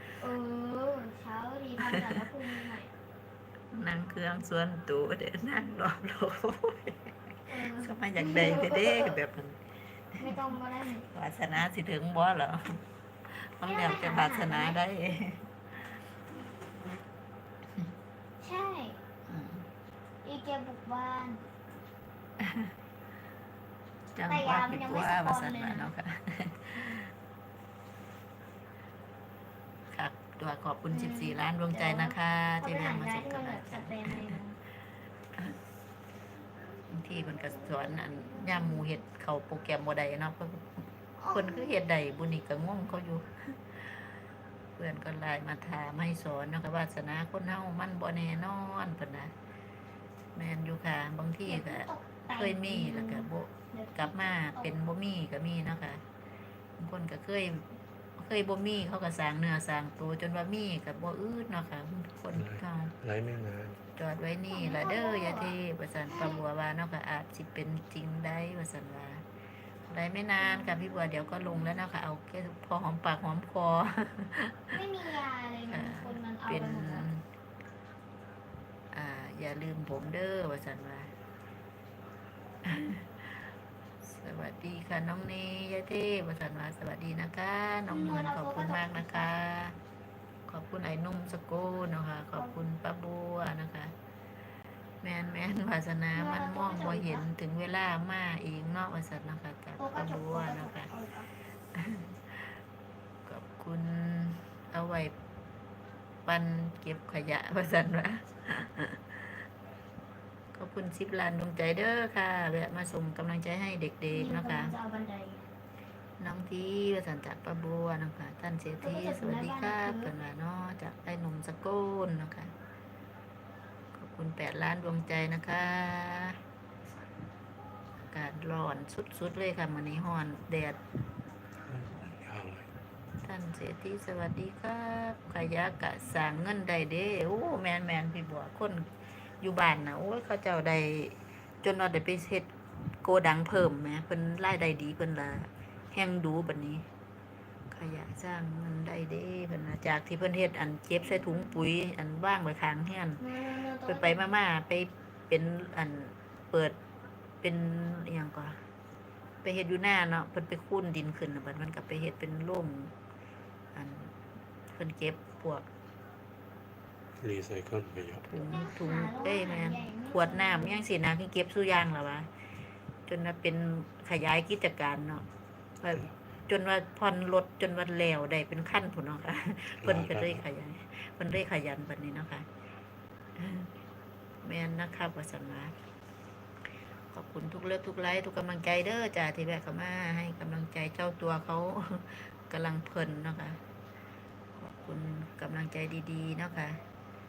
เออเช้าดีทำสารภูมิหน่อย นั่งเค รื่องส่วนตัวเด้อนั่งรอบโลกเออสมัยอย่างใดเด้ๆแบบนั้นไม่ต้องก็ได้วาสนาสิถึงบ่เหรอต้องแล้วแต่วาสนาได้ ใช่อืมอีเกียบุกบ้านจังหวัดดีกว่าวาสนาเนาะค่ะ ครับตัวขอบคุณ 14 ล้านดวงใจนะคะเขาที่ไปแวะหามาได้ส่งที่มันกำแบลังบใจสเปนเลยนะบางทีเพิ่นก็สอนอันย่ามหมูเฮ็ดเข้าโปรแกรมบ่ได้เนาะเพิ่นเพิ่นคือเฮ็ดได้บุนี่ก็งงเขาอยู่ เพื่อนก็ไลน์มาถามให้สอนเนาะค่ะวาสนาคนเฮามันบ่แน่นอนเพิ่นน่ะแม่นอยู่ค่ะ บางทีก็เคยมีแล้วก็บ่กลับมาเป็นบ่มีก็มีเนาะค่ะบางคนก็เคย เคยบ่มีเขาก็สร้างเนื้อสร้างตัวจนว่ามีก็บ่อืดเนาะค่ะคนเฮาไหลไม่นานจอดไว้นี่ละเด้อยาเทว่าสันปลาบัวว่าเนาะก็อาจสิเป็นจริงได้ว่าสันว่าได้ไม่นานค่ะพี่บัวเดี๋ยวก็ลงแล้วเนาะค่ะเอาแค่พอหอมปากหอมคอไม่มียาเลยมันคนมันเอาเป็ไปนหมดแล้วอ่าอย่าลืมผมเด้อว่าสันว่าส วัสดีค่ะน้องเนยาเทว่าสันว่าสวัสดีนะคะ น้องนวลขอบคุณมากนะคะ ขอบคุณไอ้นุ่มสโกูนะคะ ขอบคุณป้าบัวนะคะ แมนแมนวาสนามันมองบ่เห็นถึงเวลามาเองเนาะวาสนาค่ะจากป้าบัวนะคะ ขอบคุณเอาไว้ปันเก็บขยะวาสันา คุณสิบล้านดวงใจเด้อค่ะแวะมาส่งกำลังใจให้เด็กๆนะคะจะเอาบันไดน้องทีประสันจากป้าบัวนะคะท่านเสียทีสวัสดีครับเป็นว่าเนาะจากไอ้หนุ่มสกุลนะคะขอบคุณแปดล้านดวงใจนะคะอากาศร้อนสุดๆเลยค่ะมันนี้ฮ้อนแดดยาวเลยท่านเศรษฐีสวัสดีครับขายะกะสร้างเงินได้เด้โอ้แมนแมนพี่บัวคน อยู่บ้านนะโอ้ยเขาเจ้าได้จนเราได้ไปเฮ็ดโกดังเพิ่มแหมเพิ่นรายได้ดีเพิ่นละแห้งดูบัดนี้ ขยะสร้างเงินได้เด้เพิ่นว่าจากที่เพิ่นเฮ็ดอันเก็บใส่ถุงปุ๋ย อันว่างไว้ข้างเฮือนไปไปมามาไปเป็นอันเปิดเป็นอหย่างก่อนไปเฮ็ดอยู่หน้าเนาะเพิ่นไปคุ้นดินขึ้นน่ะบัดมันก็ไปเฮ็ดเป็นโล่งอันเพิ่นเก็บพวก รีไซเคิลประโยชน์ถุงถุงเอ้ยแม่นขวดน้ำยังสินะคือเก็บสู้อย่างแล้ววะจนว่าเป็นขยายกิจการเนาะว่าจนว่าผ่อนรถจนว่าแล้วได้เป็นขั้นพุ่นเนาะค่ะเพิ่นก็เลยขยายเพิ่นเลยขยันบัดนี้เนาะค่ะเออแม่นนะครับว่าสันว่าขอบคุณทุกเลือกทุกไลค์ทุกกำลังใจเด้อจ้าที่แวะเข้ามาให้กำลังใจเจ้าตัวเขากำลังเพลินเนาะค่ะขอบคุณกำลังใจดีๆเนาะค่ะ